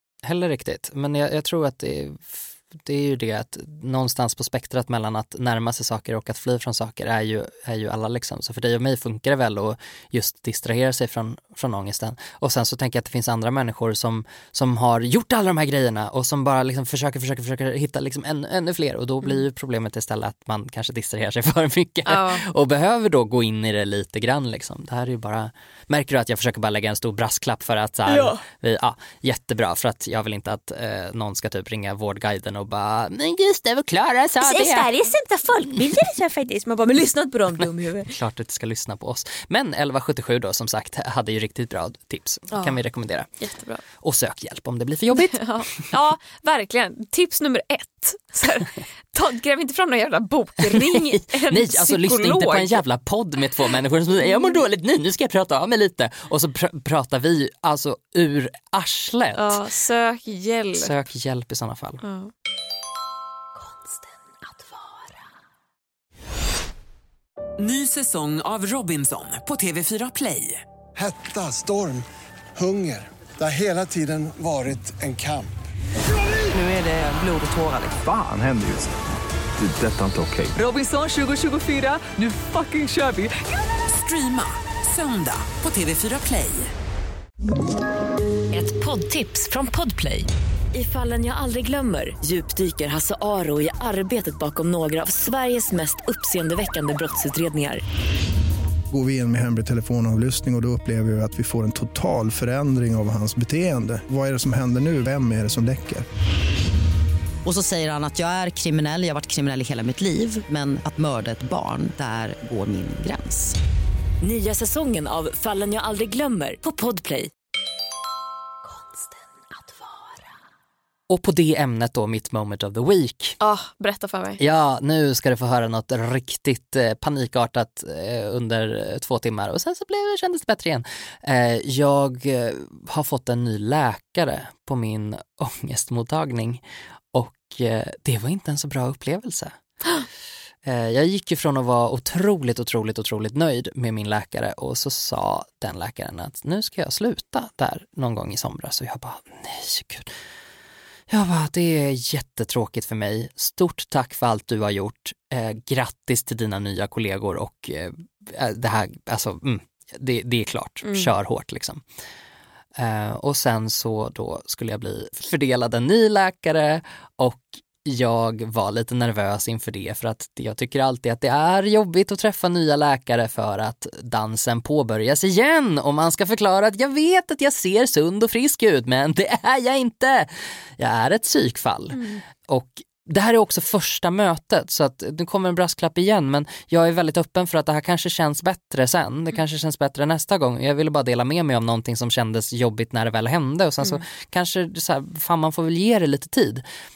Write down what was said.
heller riktigt, men jag, jag tror att det är, det är ju det att någonstans på spektrat mellan att närma sig saker och att fly från saker är ju, är ju alla liksom. Så för dig och mig funkar det väl att just distrahera sig från, från ångesten. Och sen så tänker jag att det finns andra människor som, som har gjort alla de här grejerna och som bara liksom försöker, försöker, försöker hitta liksom än, ännu fler och då blir ju problemet istället att man kanske distraherar sig för mycket Ja. och behöver då gå in i det lite grann liksom. Det här är ju bara, märker du att jag försöker bara lägga en stor brasklapp för att så här, Ja. vi, ja, jättebra för att jag vill inte att eh, någon ska typ ringa Vårdguiden och bara men Gustav och Klara sa det. Sveriges sämsta folkbildare faktiskt. Man bara, men lyssna inte på dem dumhuvud. Klart att du ska lyssna på oss. Men 1177 då som sagt hade ju riktigt bra tips. Ja. kan vi rekommendera. Jättebra. Och sök hjälp om det blir för jobbigt. Ja, ja verkligen. Tips nummer ett. Så här, ta, gräv inte fram någon jävla bok. Ring en Nej, alltså lyssna inte på en jävla podd med två människor som säger jag mår dåligt nu, nu ska jag prata av mig lite. Och så pr- pratar vi alltså ur arslet. Ja, sök hjälp. Sök hjälp i sådana fall. Ja. Ny säsong av Robinson på TV4 Play. Hetta, storm, hunger. Det har hela tiden varit en kamp. Nu är det blod och tårar. Fan händer just. Det. är Detta är inte okej. Robinson 2024, nu fucking kör vi! Streama söndag på TV4 Play. Ett poddtips från Podplay. I fallen jag aldrig glömmer djupdyker Hasse Aro i arbetet bakom några av Sveriges mest uppseendeväckande brottsutredningar. Går vi in med hemlig telefonavlyssning och, och då upplever vi att vi får en total förändring av hans beteende. Vad är det som händer nu? Vem är det som läcker? Och så säger han att jag är kriminell, jag har varit kriminell i hela mitt liv men att mörda ett barn, där går min gräns. Nya säsongen av Fallen jag aldrig glömmer på Podplay. Och på det ämnet då, mitt moment of the week. Ah, berätta för mig. Ja, nu ska du få höra något riktigt eh, panikartat eh, under eh, två timmar och sen så blev, kändes det bättre igen. Eh, jag eh, har fått en ny läkare på min ångestmottagning och eh, det var inte en så bra upplevelse. Jag gick ju från att vara otroligt, otroligt, otroligt nöjd med min läkare och så sa den läkaren att nu ska jag sluta där någon gång i somras och jag bara nej gud. Jag bara, det är jättetråkigt för mig. Stort tack för allt du har gjort. Eh, grattis till dina nya kollegor och eh, det här, alltså, mm, det, det är klart. Mm. Kör hårt liksom. Eh, och sen så då skulle jag bli fördelad en ny läkare och jag var lite nervös inför det för att jag tycker alltid att det är jobbigt att träffa nya läkare för att dansen påbörjas igen och man ska förklara att jag vet att jag ser sund och frisk ut men det är jag inte. Jag är ett psykfall. Och det här är också första mötet så att nu kommer en brasklapp igen men jag är väldigt öppen för att det här kanske känns bättre sen. Det kanske känns bättre nästa gång. Jag ville bara dela med mig av någonting som kändes jobbigt när det väl hände och sen så kanske så här, fan man får väl ge det lite tid.